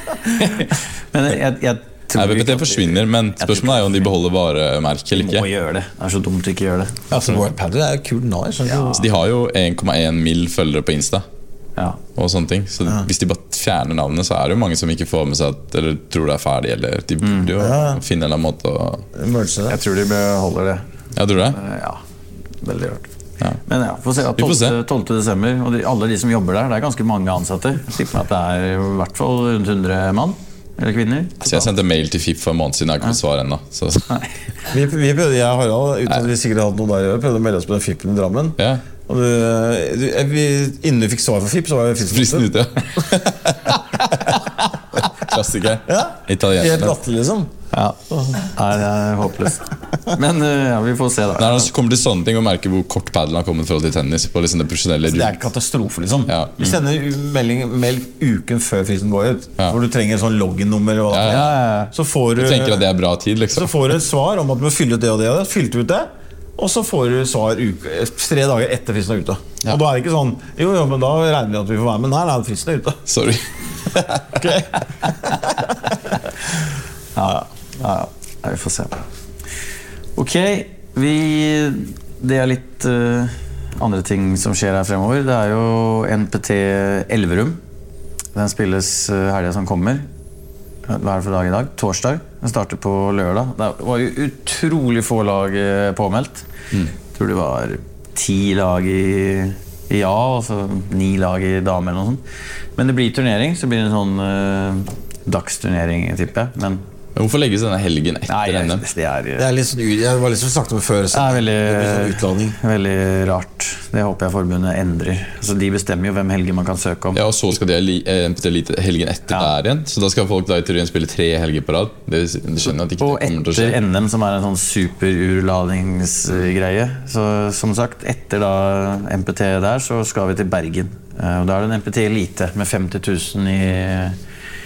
Men jeg, jeg Nei, VPT forsvinner, men spørsmålet er jo om de beholder varemerket eller ikke. Må gjøre det. Det er så dumt å ikke gjøre det. Altså, World Padel er jo kult nå. Så de har jo 1,1 mill følgere på Insta. Ja. Og sånne ting Så hvis de bare fjerner navnet, så er det jo mange som ikke får med seg at, Eller tror det er ferdig, eller de burde jo Ja. finne en eller annen måte å merge det. Jeg tror de beholder det. Ja, tror du det? Eh, Ja, veldig rart. Ja. Men ja, får se. da. Vi får se. 12. 12. desember, og de, alle de som jobber der, det er ganske mange ansatte. Tipper at det er i hvert fall rundt 100 mann. Eller kvinner. Så jeg sendte mail til FIP for en måned siden, jeg har ikke fått svar ennå. Vi, vi prøvde, jeg og Harald, uten at vi sikkert hadde noe der å gjøre, prøvde å melde oss på den FIP-en i Drammen. ja, Og du, du, eh, vi, innen du fikk svar fra FIP, så var fristen fristen ute. Klassiker. Ja. Helt Italienerne. latterlig, liksom. Ja. Nei, det er håpløst. Men eh, ja, vi får se, da. når det kommer til sånne ting å merke hvor kort padelen har kommet i forhold til tennis. På liksom det profesjonelle Det er katastrofe, liksom. Ja. Vi sender melding, meld uken før fristen går ut, Ja. hvor du trenger sånn login-nummer. og er. Ja, Ja, ja. Så får du, Du tenker at det er bra tid, liksom. så får du et svar om at du må fylle ut det og det. og det Fylte ut det og så får du svar uke, tre dager etter fristen er ute. Ja. Og da er det ikke sånn Jo, jo, men da regner vi at vi får være med. Nei, nei, fristen er ute. Sorry. Ja, ja. ja. Vi får se. Ok, vi Det er litt uh, andre ting som skjer her fremover. Det er jo NPT Elverum. Den spilles uh, helga som kommer. Hva er det for dag i dag? Torsdag. Den starter på lørdag. Det var jo utrolig få lag påmeldt. påmeldt. Jeg tror det var ti lag i, i A og så ni lag i dame. eller noe sånt. Men det blir turnering, så blir det en sånn uh, dagsturnering, tipper jeg. Men Men Hvorfor legges denne helgen etter Nei, NM? det, det er Det er litt sånn, jeg var litt som snakket om før. Så Det er veldig, det sånn veldig rart. Det håper jeg forbundet endrer. Altså, de bestemmer jo hvem helger man kan søke om. Ja, og så skal de ha eh, NPT Elite helgen etter Ja. der igjen. Så da skal folk da i teorien spille tre helger på rad. Det, det skjønner jeg at ikke Og det kommer til å skje. Og etter. NM, som er en sånn superurladingsgreie Så som sagt, etter da MPT der, så skal vi til Bergen. Eh, Og da er det en MPT Elite med 50 000 i,